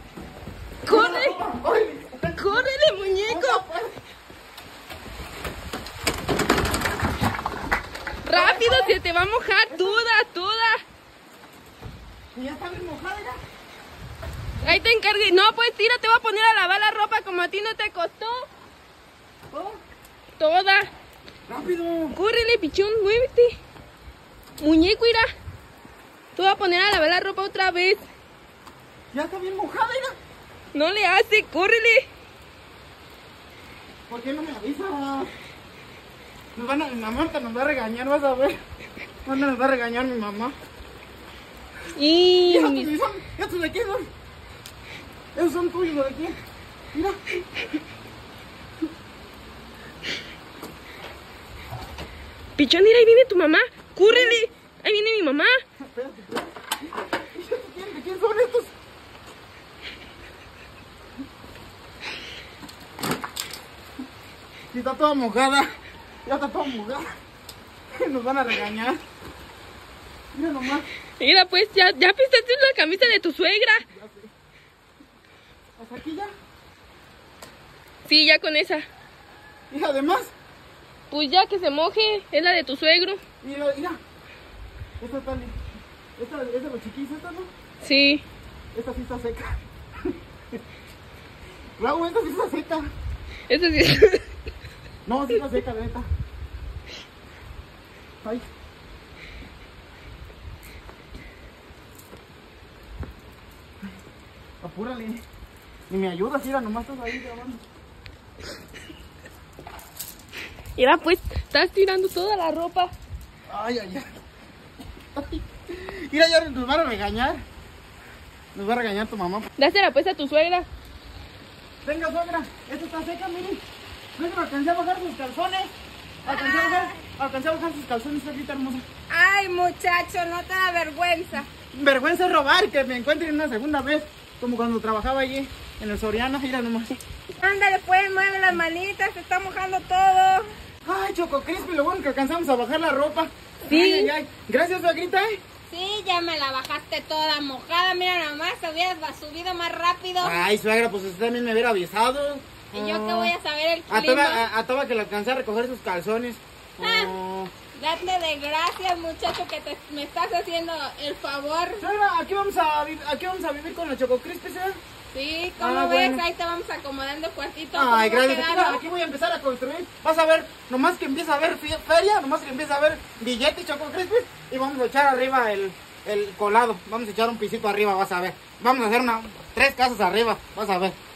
Se te va a mojar toda, toda. Y ya está bien mojada ya. Ahí te encargué. No, pues tira, te voy a poner a lavar la ropa como a ti no te costó. Oh, Toda. rápido. Córrele, pichón, muévete. Muñeco, irá. Te voy a poner a lavar la ropa otra vez. Ya está bien mojada, mira. No le hace, córrele. ¿Por qué no me avisa? Nos van a, mi mamá nos va a regañar, vas a ver. ¿Cuándo nos va a regañar mi mamá? Y estos son, estos de aquí son. Esos son tuyos de aquí. Mira. Pichón, mira, ahí viene tu mamá. Córrele. Ahí viene mi mamá. Espérate, espérate. ¿Y estos quién- ¿De quién son estos? Y está toda mojada. Ya está toda mojada. Nos van a regañar. Mira nomás. Mira, pues, ya, ya pistaste la camisa de tu suegra. Hasta aquí ya. Sí, ya con esa. Y además, Pues ya que se moje, es la de tu suegro. mira, mira. Esta está li- Esta es de los chiquis, esta no. Sí. Esta sí está seca. Raúl, esta sí está seca. Esa sí. No, sí está seca, neta. Ay. Apúrale. Ni me ayudas, mira, nomás estás ahí grabando. Mira, pues, estás tirando toda la ropa. Ay, ay, ay. Mira, ya nos van a regañar. Nos va a regañar tu mamá. Dásela pues a tu suegra. Venga, suegra, esto está seca, miren. Venga, alcancé a bajar sus calzones. Alcancé a bajar, alcancé a bajar sus calzones, está hermosa. Ay, muchacho, no te da vergüenza. Vergüenza es robar, que me encuentren una segunda vez, como cuando trabajaba allí en el Soriano, mira nomás. Ándale, pues, mueve las manitas, se está mojando todo. Ay, Choco Crispy, lo bueno que alcanzamos a bajar la ropa. Sí. Ay, ay, ay. Gracias, suegrita. ¿eh? Sí, ya me la bajaste toda mojada. Mira nomás, te hubieras subido más rápido. Ay, suegra, pues usted también me hubiera avisado. ¿Y yo qué voy a saber el A clima? toda, a, a toda que le alcancé a recoger sus calzones. Ah. Date de gracias, muchacho, que te, me estás haciendo el favor. Suegra, aquí vamos a, aquí vamos a vivir con los Choco Crispy, suegra. Sí, como Ah, ves, bueno. ahí te vamos acomodando el cuartito. Ay, ¿cómo va gracias. Mira, aquí voy a empezar a construir. Vas a ver, nomás que empieza a haber feria, nomás que empieza a haber billete y choco crispy. Y vamos a echar arriba el, el colado. Vamos a echar un pisito arriba, vas a ver. Vamos a hacer una, tres casas arriba, vas a ver.